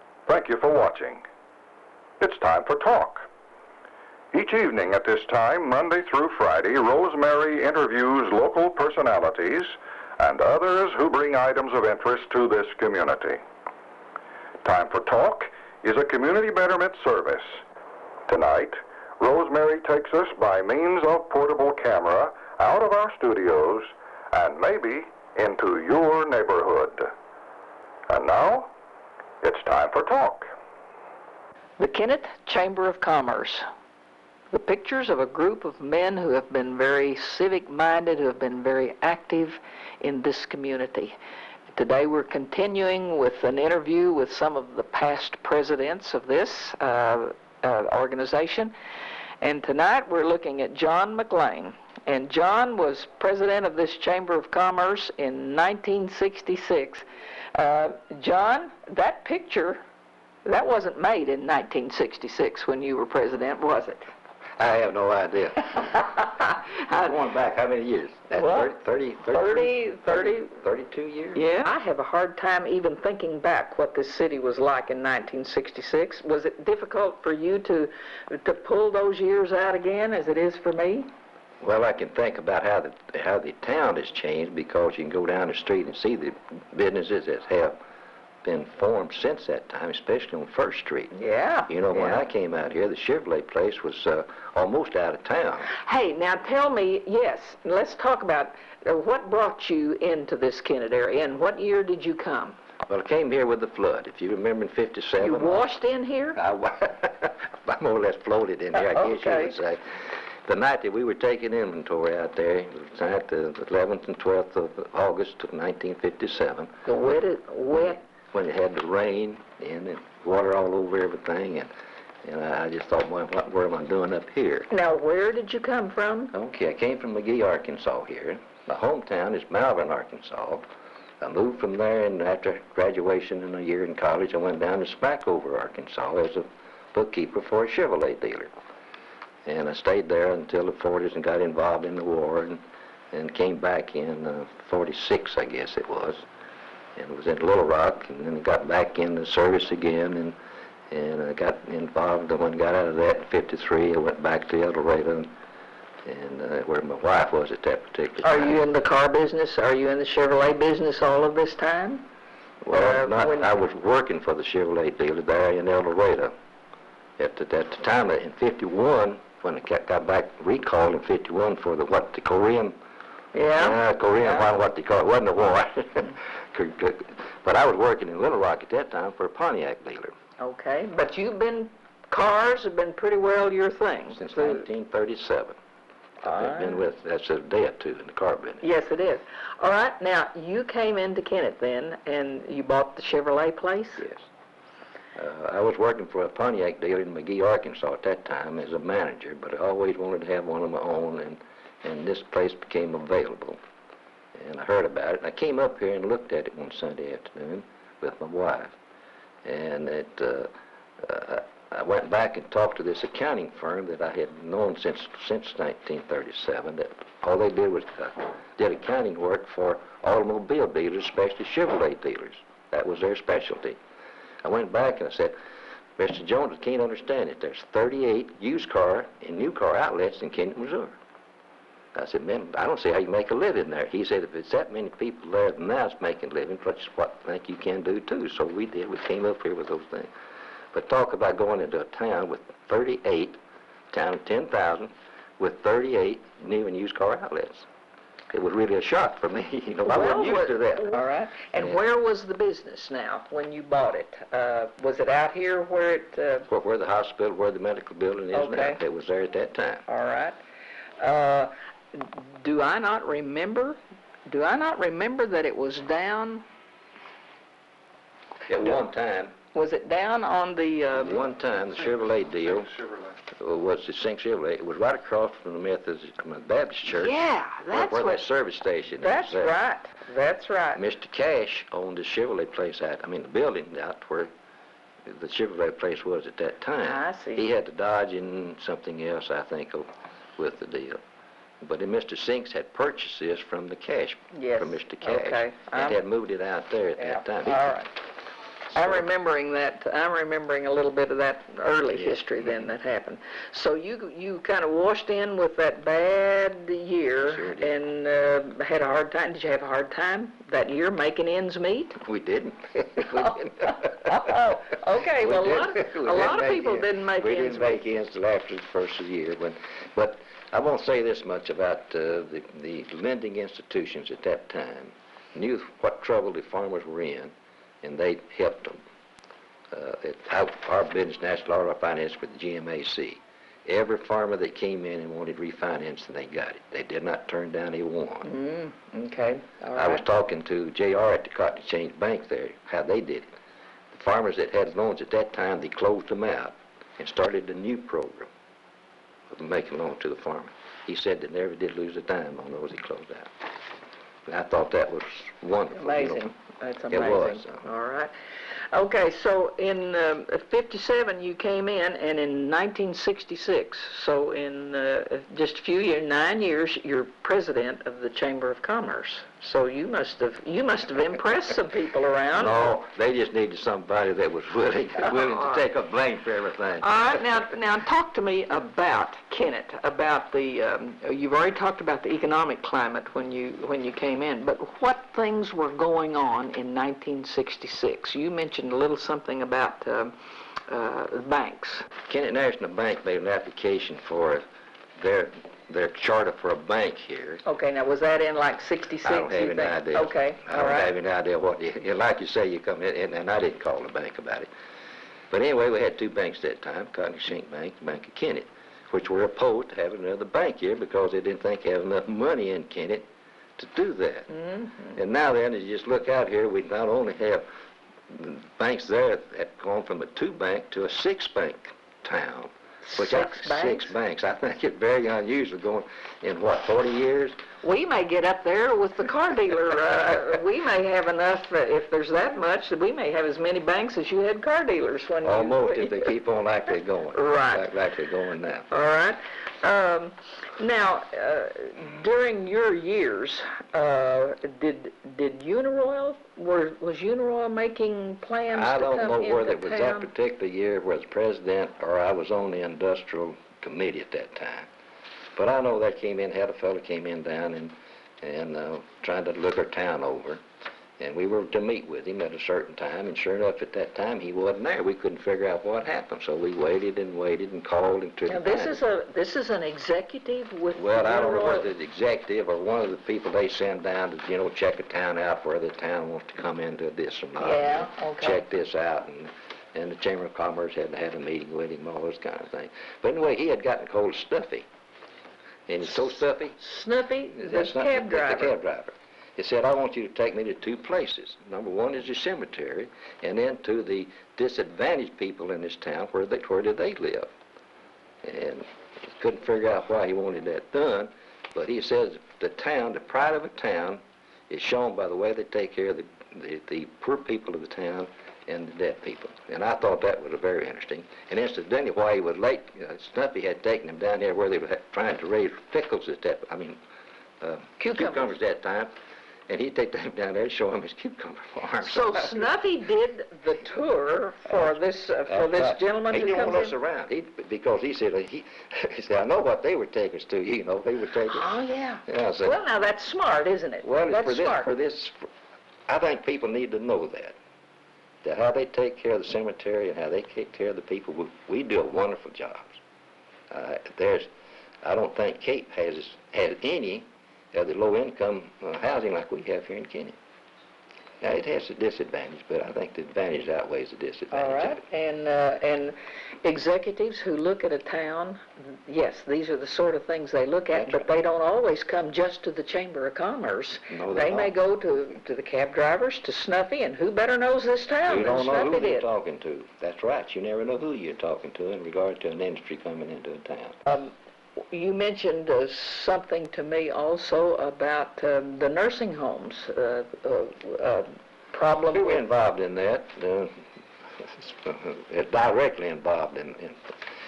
Thank you for watching. It's time for talk. Each evening at this time, Monday through Friday, Rose Mary interviews local personalities and others who bring items of interest to this community. Time for Talk is a community betterment service. Tonight, Rose Mary takes us by means of portable camera out of our studios and maybe into your neighborhood. And now, it's time for talk. The Kennett Chamber of Commerce. The pictures of a group of men who have been very civic minded, who have been very active in this community. Today we're continuing with an interview with some of the past presidents of this uh, uh, organization. And tonight we're looking at John McClain. And John was president of this Chamber of Commerce in 1966. Uh, John, that picture, that wasn't made in 1966 when you were president, was it? I have no idea. How- Going back how many years? That's What? 30, 30, 30, 32 years? Yeah. I have a hard time even thinking back what this city was like in 1966. Was it difficult for you to to pull those years out again as it is for me? Well, I can think about how the how the town has changed because you can go down the street and see the businesses that have been formed since that time, especially on First Street. Yeah. You know, when yeah. I came out here, the Chevrolet place was uh, almost out of town. Hey, now tell me, yes, let's talk about uh, what brought you into this Kennett area and what year did you come? Well, I came here with the flood. If you remember in '57, You washed in here? I, I more or less floated in here, I guess you would say. The night that we were taking inventory out there, it was night the 11th and 12th of August of 1957, The wet, wet. When it had the rain and the water all over everything, and and I just thought, well, what, what am I doing up here? Now, where did you come from? Okay, I came from McGehee, Arkansas here. My hometown is Malvern, Arkansas. I moved from there, and after graduation and a year in college, I went down to Smackover, Arkansas as a bookkeeper for a Chevrolet dealer. And I stayed there until the 40s and got involved in the war and, and came back in uh, 46, I guess it was. And was in Little Rock, and then got back in the service again, and and I got involved. And when I got out of that in 53, I went back to El Dorado, and, and uh, where my wife was at that particular Are time. you in the car business? Are you in the Chevrolet business all of this time? Well, uh, not, when- I was working for the Chevrolet dealer there in El Dorado. At the, at the time, in 51, when I got, got back recalled in 51 for the, what, the Korean, Yeah. uh, Korean, Yeah. what, what they call it, wasn't a war. But I was working in Little Rock at that time for a Pontiac dealer Okay, but you've been, cars have been pretty well your thing. since So- 1937. I've been with, that's a day or two in the car business. Yes, it is. All right, now, you came into Kennett then, and you bought the Chevrolet place? Yes. Uh, I was working for a Pontiac dealer in McGehee, Arkansas at that time as a manager, but I always wanted to have one of my own, and, and this place became available. And I heard about it, and I came up here and looked at it one Sunday afternoon with my wife. And it, uh, uh, I went back and talked to this accounting firm that I had known since since 1937. That all they did was uh, did accounting work for automobile dealers, especially Chevrolet dealers. That was their specialty. I went back and I said, Mr. Jones, I can't understand it. There's 38 used car and new car outlets in Kennett, Missouri. I said, man, I don't see how you make a living there. He said, if it's that many people there now that's making a living, what's what I think you can do too. So we did. We came up here with those things. But talk about going into a town with 38, town of 10,000, with 38 new and used car outlets. It was really a shock for me. You know, I wasn't used to that. All right. And Yeah. where was the business now when you bought it? Uh, was it out here where it, uh, Where, where the hospital, where the medical building is Okay. now. It was there at that time. all right. Uh, do I not remember, do I not remember that it was down, At one time, was it down on the, uh, one time, the Chevrolet deal uh, was the Sink Chevrolet. It was right across from the Methodist from the Baptist Church. yeah, where- that's where what, that service station is. that's there. right, that's right. Mr. Cash owned the Chevrolet place out, I mean, the building out where the Chevrolet place was at that time. I see. He had the Dodge and something else, I think, with the deal. But Mr. Sinks had purchased this from the cash, Yes, from Mr. Cash. okay. And I'm- had moved it out there at that time. All right. I'm So- remembering that, I'm remembering a little bit of that early Yes. history then that happened. So you, you kind of washed in with that bad year Sure did. and uh, had a hard time, did you have a hard time that year making ends meet? We didn't. We didn't. Oh, okay, We well, a lot, didn't- of- we a lot didn't of make people ends. didn't make We ends didn't meet. make ends till after the first of the year, when, but I won't say this much about uh, the, the lending institutions at that time knew what trouble the farmers were in, and they helped them. Uh, it, our, our business, National Auto Finance with the GMAC, every farmer that came in and wanted refinancing, they got it. They did not turn down a one. Mm, okay, all I was talking to JR at the Cotton Exchange Bank there, how they did it. The farmers that had loans at that time, they closed them out and started a new program making loans to the farmer. He said they never did lose a dime on those he closed out. And I thought that was wonderful. you know. That's It amazing. was, uh, All right. Okay, so in um, 57, you came in, and in 1966, so in uh, just a few years, nine years, you're president of the Chamber of Commerce. So you must have, you must have impressed some people around. No, they just needed somebody that was willing, willing to take up blame for everything. All right, now, now talk to me about Kennett, about the, um, you've already talked about the economic climate when you, when you came in, but what things were going on in 1966? You mentioned a little something about um, uh, banks. Kennett National Bank made an application for their, their charter for a bank here. Okay, now was that in like 66? I don't have any idea. Okay, I don't have any idea what, you, you- like you say, you come in, and, and I didn't call the bank about it. But anyway, we had two banks that time, Cotton Exchange Bank, and Bank of Kennett, which were opposed to having another bank here because they didn't think they had enough money in Kennett to do that. Mhm. And now then, as you just look out here, we not only have banks there that gone from a two-bank to a six-bank town. Which I- Six banks? Six banks. I think it's very unusual going in, what, 40 years? We may get up there with the car dealer, uh, we may have enough, uh, if there's that much, that we may have as many banks as you had car dealers when you... Almost, if they keep on like they're going. Right. Like, like they're going now. All right. Um, now, uh, during your years, uh, did did Uniroyal were, was Uniroyal making plans I don't know whether it was that particular year was president or I was on the industrial committee at that time. But I know that came in, had a fellow came in down and, and, uh, trying to look our town over. And we were to meet with him at a certain time, and sure enough, at that time, he wasn't there. We couldn't figure out what happened, so we waited and waited and called and Now, to this is a this is an executive with Well, I don't know Uniroyal- whether the executive or one of the people they send down to, you know, check a town out where the town wants to come into this or not. Yeah, okay. Check this out, and, and the Chamber of Commerce had had a meeting with him, all those kind of things. But anyway, he had gotten cold stuffy. And he's so stuffy, Snuffy, the not, cab driver. the cab driver. He said, I want you to take me to two places. Number one is the cemetery, and then to the disadvantaged people in this town, where they, where did they live? And he couldn't figure out why he wanted that done, but he says the town, the pride of a town, is shown by the way they take care of the, the, the poor people of the town and the dead people. And I thought that was a very interesting. And incidentally, why he was late, uh, Snuffy had taken him down there where they were trying to raise pickles at that, I mean, uh, Cucumbers. cucumbers that time, and he'd take them down there and show him his cucumber farm. So Snuffy did the tour for this uh, for That's this gentleman he didn't want us around. He, because he said uh, he, he said I know what they would take us to. You know, they take us. Oh yeah. Yeah, said, Well, now that's smart, isn't it? well, that's for this, smart. for this, I think people need to know that. That how they take care of the cemetery and how they take care of the people. We, we do a wonderful job. Uh, there's, I don't think Cape has has any of the low-income uh, housing like we have here in Kennett. Now, it has a disadvantage, but I think the advantage outweighs the disadvantage. All right, and uh, and executives who look at a town, yes, these are the sort of things they look at, That's but they don't always come just to the Chamber of Commerce. No, they they may go to to the cab drivers, to Snuffy, and who better knows this town You than don't know Snuffy who you're talking to. That's right. You never know who you're talking to in regard to an industry coming into a town. Um, you mentioned uh, something to me also about um, the nursing homes uh, uh, uh, problem. We were involved in that, uh, uh, directly involved in, in